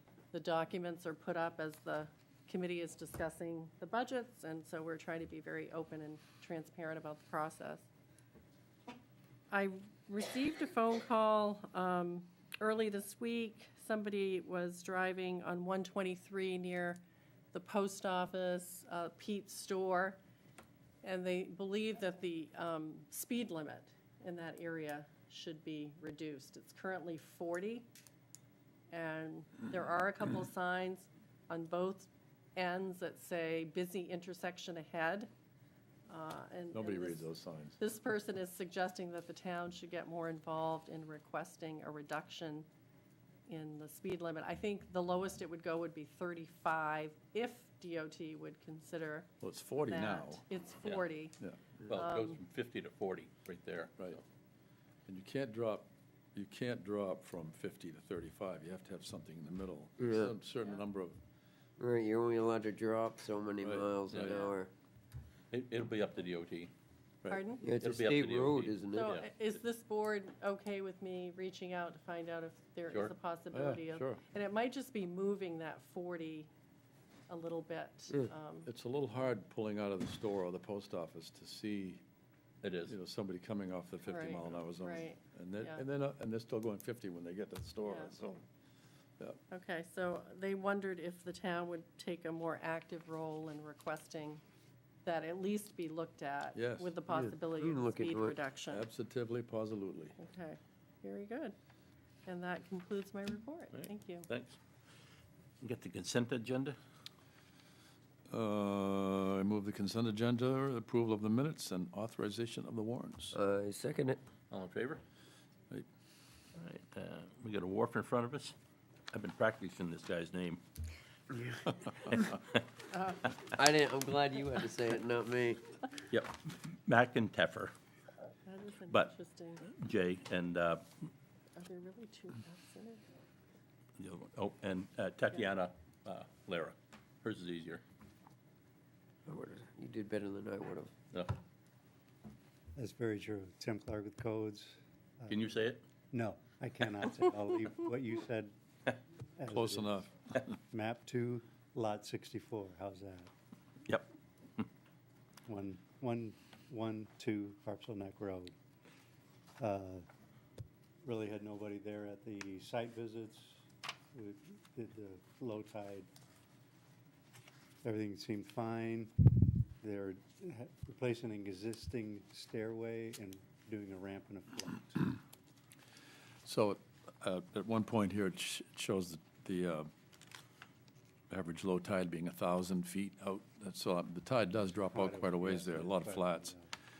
The documents are put up as the committee is discussing the budgets, and so we're trying to be very open and transparent about the process. I received a phone call um, early this week. Somebody was driving on 123 near the post office, uh, Pete's store, and they believe that the um, speed limit in that area should be reduced. It's currently 40, and there are a couple of signs on both ends that say busy intersection ahead. uh, and- Nobody and this- reads those signs. this person is suggesting that the town should get more involved in requesting a reduction in the speed limit. I think the lowest it would go would be 35 if DOT would consider Well, it's 40 now. that. It's Yeah. 40. Yeah, Well, it goes from 50 to 40, right there. right. so. And you can't drop, you can't drop from 50 to 35. You have to have something in the middle. Yeah. Some certain number of, Right, you're only allowed to drop so many Right, miles an yeah. hour. It- It'll be up to DOT. Right. Pardon? Yeah, it's a It'll be up to state road, DOT. isn't it? So uh, Yeah. is this board okay with me reaching out to find out if there Sure. is a possibility of? Ah, sure. And it might just be moving that 40 a little bit. um, it's a little hard pulling out of the store or the post office to see, It is. you know, somebody coming off the 50 Right, mile an hour zone. right, And then, yeah. and then, uh, and they're still going 50 when they get to the store, Yeah. so. Okay, so they wondered if the town would take a more active role in requesting that at least be looked at. Yes. With the possibility of Mm, look into speed it. reduction. Absolutely, positively. Okay, very good. And that concludes my report. Right. Thank you. Thanks. You Got the consent agenda? Uh, I move the consent agenda, approval of the minutes, and authorization of the warrants. Uh, second it. All in favor? Right. All right, uh, we got a wharf in front of us. I've been practicing this guy's name. I didn't, I'm glad you had to say it, not me. Yep. McInteffer, That is an But- interesting, Jay, and, uh, are there really two Fs in it? the other one- oh, and uh, Tatiana uh, Lara. Hers is easier. I would've- You did better than I would have. No. That's very true. Tim Clark with codes. Can you say it? No, I cannot say I'll leave what you said. as Close is. enough. Map two, lot sixty-four. How's that? Yep. One, one, one, two, Harpsel Neck Road. Uh, Really had nobody there at the site visits. We did the low tide. Everything seemed fine. They're ha- replacing an existing stairway and doing a ramp and a float. So uh, at one point here, it sh- it shows that the uh, average low tide being 1,000 feet out. That's- So uh, the tide does drop out quite a ways there, a lot of flats.